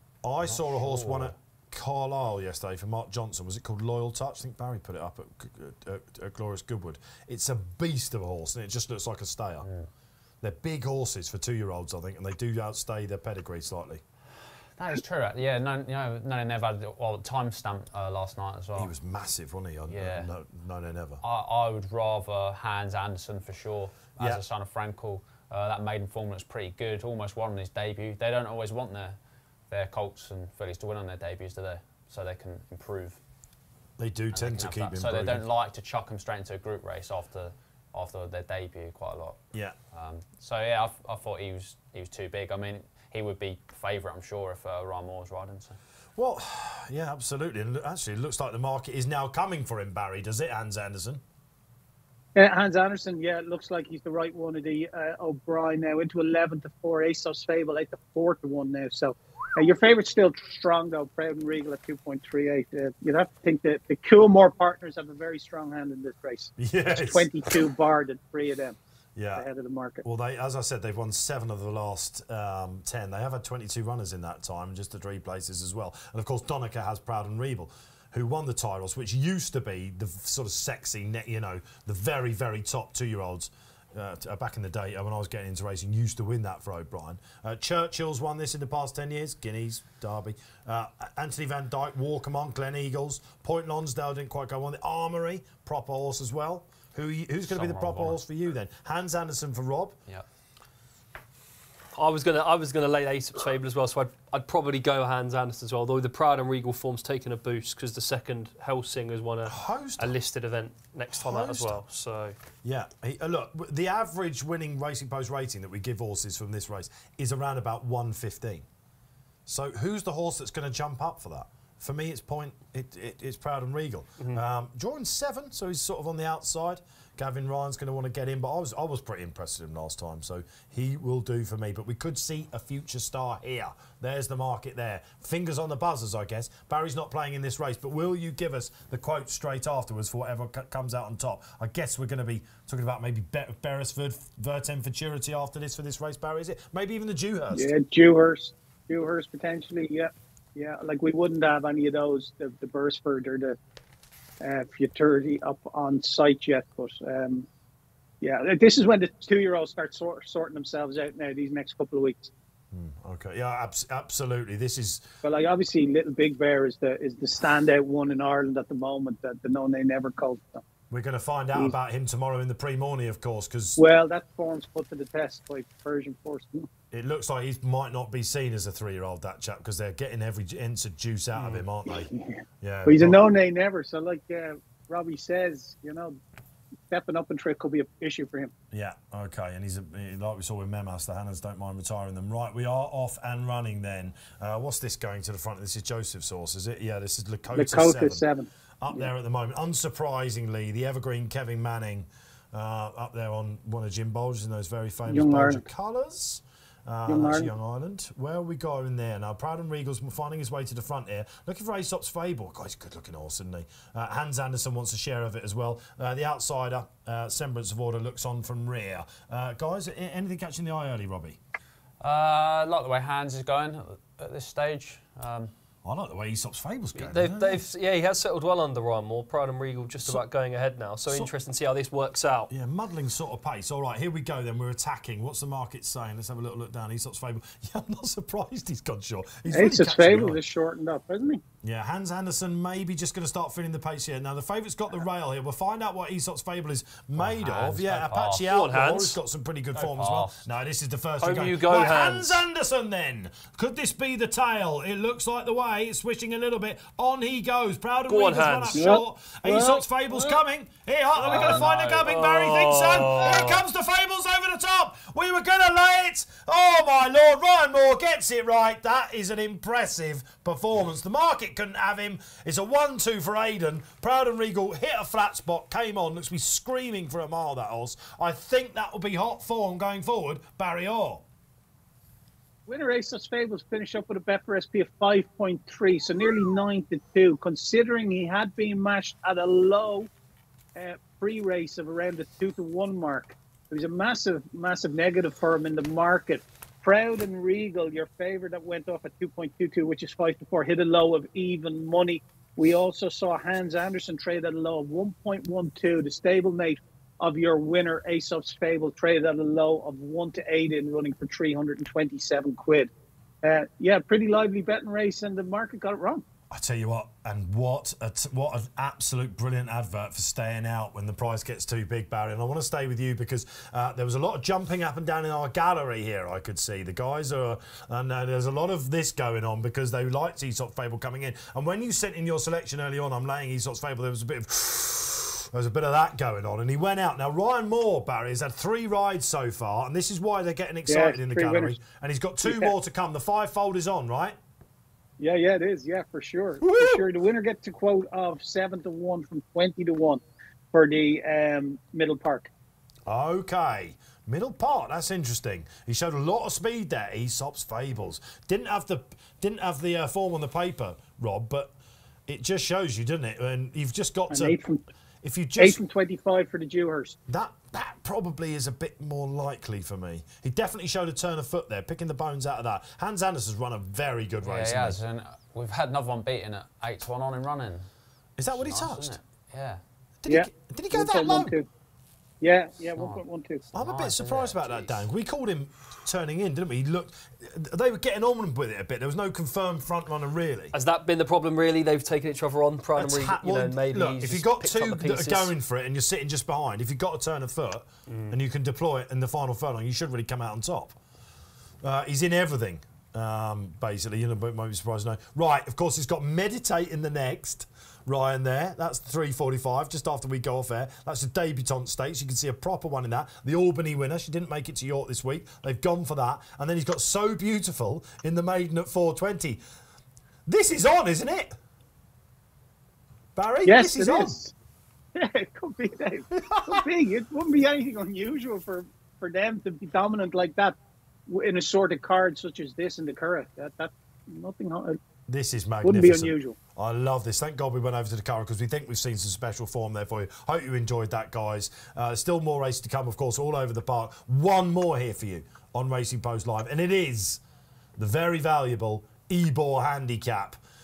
I saw a horse sure. won at Carlisle yesterday for Mark Johnston. Was it called Loyal Touch? I think Barry put it up at, at, at Glorious Goodwood. It's a beast of a horse, and it just looks like a stayer. They're big horses for two-year-olds, I think, and they do outstay their pedigree slightly. That is true. Yeah, no, know, no, never had well timestamp uh, last night as well. He was massive, wasn't he? On, Yeah. No, no, no, never. I, I would rather Hans Andersen for sure as Yeah. a son of Frankel. Uh, that maiden form looks pretty good. Almost won on his debut. They don't always want their their Colts and fillies to win on their debuts, do they? So they can improve. They do and they tend can to keep that. him. So they don't like to chuck them straight into a group race after after their debut quite a lot. Yeah. Um, so yeah, I, I thought he was he was too big. I mean, he would be favourite, I'm sure, if uh, Ryan Moore was riding. So. Well, yeah, absolutely. And actually, it looks like the market is now coming for him, Barry. Does it, Hans Andersen? Yeah, Hans Andersen, yeah, it looks like he's the right one of the uh, O'Brien now into 11 to 4. Aesop's Fable 8 to 4 to 1 now. So uh, your favourite's still strong, though. Proud and Regal at 2.38. Uh, you'd have to think that the Coolmore partners have a very strong hand in this race. Yes. It's 22 barred at three of them Yeah. ahead of the market. Well, they, as I said, they've won seven of the last um, ten. They have had 22 runners in that time, just the three places as well. And of course, Donnacha has Proud and Regal, who won the Tyros, which used to be the sort of sexy, you know, the very, very top two-year-olds. Uh, t- uh, back in the day uh, when I was getting into racing, used to win that for O'Brien. Uh, Churchill's won this in the past 10 years, Guineas, Derby. Uh, Anthony Van Dyck, Walkermont, Gleneagles, Point Lonsdale didn't quite go on. The Armory, proper horse as well. Who, who's going to be the proper horse for you then? Hans Andersen for Rob. Yeah. I was gonna I was gonna lay Aesop's Fable as well, so I'd, I'd probably go Hans Andersen as well. Though the Proud and Regal form's taken a boost because the second Helsingers won a, Host. a listed event next time out as well. So Yeah, he, uh, look, the average winning Racing Post rating that we give horses from this race is around about 115. So who's the horse that's going to jump up for that? For me, it's point. It, it, it's proud and regal. Mm-hmm. Um, drawing seven, so he's sort of on the outside. Gavin Ryan's going to want to get in, but I was I was pretty impressed with him last time, so he will do for me. But we could see a future star here. There's the market there. Fingers on the buzzers, I guess. Barry's not playing in this race, but will you give us the quote straight afterwards for whatever comes out on top? I guess we're going to be talking about maybe Be- Beresford, Vertem Futurity after this for this race, Barry. Is it? Maybe even the Dewhurst. Yeah, Dewhurst, Dewhurst potentially. Yeah, yeah. Like we wouldn't have any of those, the, the Beresford or the uh, Futurity up on site yet. But um, yeah, this is when the two-year-olds start sort, sorting themselves out now. These next couple of weeks. Okay, yeah, abs- absolutely. This is But like obviously, Little Big Bear is the is the standout one in Ireland at the moment. That the No Nay Never colt. We're going to find out about him tomorrow in the Prix Morny, of course, because Well, that form's put to the test by Persian Force. it looks like he might not be seen as a three-year-old that chap because they're getting every inch of juice out of him, aren't they? Yeah. But he's a no nay never. So like uh, Robbie says, you know, stepping up and trick could be an issue for him. Yeah, okay, and he's a, like we saw with Mehmas, the Hannons don't mind retiring them. Right, we are off and running then. Uh, what's this going to the front? This is Joseph's horse, is it? Yeah, this is Lakota, Lakota 7. seven. Up there at the moment. Unsurprisingly, the evergreen Kevin Manning uh, up there on one of Jim Bolger's in those very famous Young Bolger colours. Uh, Young that's Ireland. Young Ireland. Where are we going there now? Proud and Regal's finding his way to the front here. Looking for Aesop's Fable. God, he's a good looking horse, isn't he? Uh, Hans Andersen wants a share of it as well. Uh, the outsider, uh, Semblance of Order, looks on from rear. Uh, guys, anything catching the eye early, Robbie? Uh, I like the way Hans is going at, at this stage. Um, I like the way Aesop's Fable's going. They've, yeah. they've, yeah, he has settled well under Ryan Moore. Proud and Regal just about going ahead now. So, so- interesting to see how this works out. Yeah, muddling sort of pace. All right, here we go then. We're attacking. What's the market saying? Let's have a little look down. Aesop's Fable. Yeah, I'm not surprised he's gone short. He's really It's fable the is shortened up, isn't he? Yeah, Hans Andersen maybe just going to start filling the pace here. Now, the favourite's got the rail here. We'll find out what Aesop's Fable is made oh, of. Hans, Yeah, Apache fast. Outlaw has got some pretty good Go form as well. No, this is the first Home you go, Right, Hans. Anderson then. Could this be the tail? It looks like the way. It's swishing a little bit. On he goes. Proud of Go on, Regal's run up Hans. short. Well, Aesop's Fable's well. coming. Here, are we going to find a oh. no. gubbing? Barry thinks so. Here comes the Fables over the top. We were going to lay it. Oh, my Lord. Ryan Moore gets it right. That is an impressive performance. The market couldn't have him. It's a 1 2 for Aidan. Proud and Regal hit a flat spot, came on, looks to be screaming for a mile, that horse. I think that will be hot form going forward. Barry Orr. Winner Ace Fables finished up with a Betfair SP of 5.3, so nearly 9 to 2, considering he had been matched at a low uh, pre race of around the 2 to 1 mark. It was a massive, massive negative for him in the market. Proud and Regal, your favourite that went off at 2.22, which is 5 to 4, hit a low of even money. We also saw Hans Andersen trade at a low of 1.12, the stablemate of your winner, Aesop's Fable, traded at a low of 1 to 8 in running for 327 quid. Uh, yeah, pretty lively betting race, and the market got it wrong. I tell you what, and what a t- what an absolute brilliant advert for staying out when the price gets too big, Barry. And I want to stay with you because uh, there was a lot of jumping up and down in our gallery here. I could see the guys are, and uh, there's a lot of this going on because they liked Aesop Fable coming in. And when you sent in your selection early on, I'm laying Aesop's Fable. There was a bit of there was a bit of that going on, and he went out. Now Ryan Moore, Barry, has had three rides so far, and this is why they're getting excited in the gallery. winners. And he's got two Yeah. more to come. The five-fold is on, right? Yeah, yeah, it is. Yeah, for sure. Woo! For sure. The winner gets a quote of 7 to 1 from 20 to 1 for the um, middle park. Okay. Middle part, that's interesting. He showed a lot of speed there. Aesop's Fables didn't have the didn't have the uh, form on the paper, Rob, but it just shows you, doesn't it? And you've just got And to 8 from, if you 8 just from 25 for the Dewhurst. that that probably is a bit more likely for me. He definitely showed a turn of foot there, picking the bones out of that. Hans Andersen's run a very good yeah, race. he hasn't. And we've had another one beaten at 8 to 1 on him running. Is that what he Nice, touched? Yeah. Did, yeah. he, did he go that low? 1.12. Yeah, yeah, Smart. 1.12. I'm a bit surprised about that, Jeez. Dan. We called him turning in, didn't we? He looked. They were getting on with it a bit. There was no confirmed front runner, really. Has that been the problem, really? They've taken each other on. Pride and That's Regal, ha- you know, maybe look, if you've got two that are going for it and you're sitting just behind, if you've got to turn a foot Mm. and you can deploy it in the final furlong, you should really come out on top. Uh, he's in everything, um, basically. You know, but might be surprised to know. Right, of course, he's got meditate in the next. Ryan there, that's 345, just after we go off air. That's the debutante stakes. You can see a proper one in that. The Albany winner, she didn't make it to York this week. They've gone for that. And then he's got So Beautiful in the maiden at 420. This is on, isn't it? Barry, Yes, this is it on. is. Yeah, it could be. Dave. It could be. It wouldn't be anything unusual for, for them to be dominant like that in a sort of card such as this in the Curragh. That that nothing uh, This is magnificent. wouldn't be unusual. I love this. Thank God we went over to the Curragh because we think we've seen some special form there for you. Hope you enjoyed that, guys. Uh, still more races to come, of course, all over the park. One more here for you on Racing Post Live, and it is the very valuable Ebor handicap.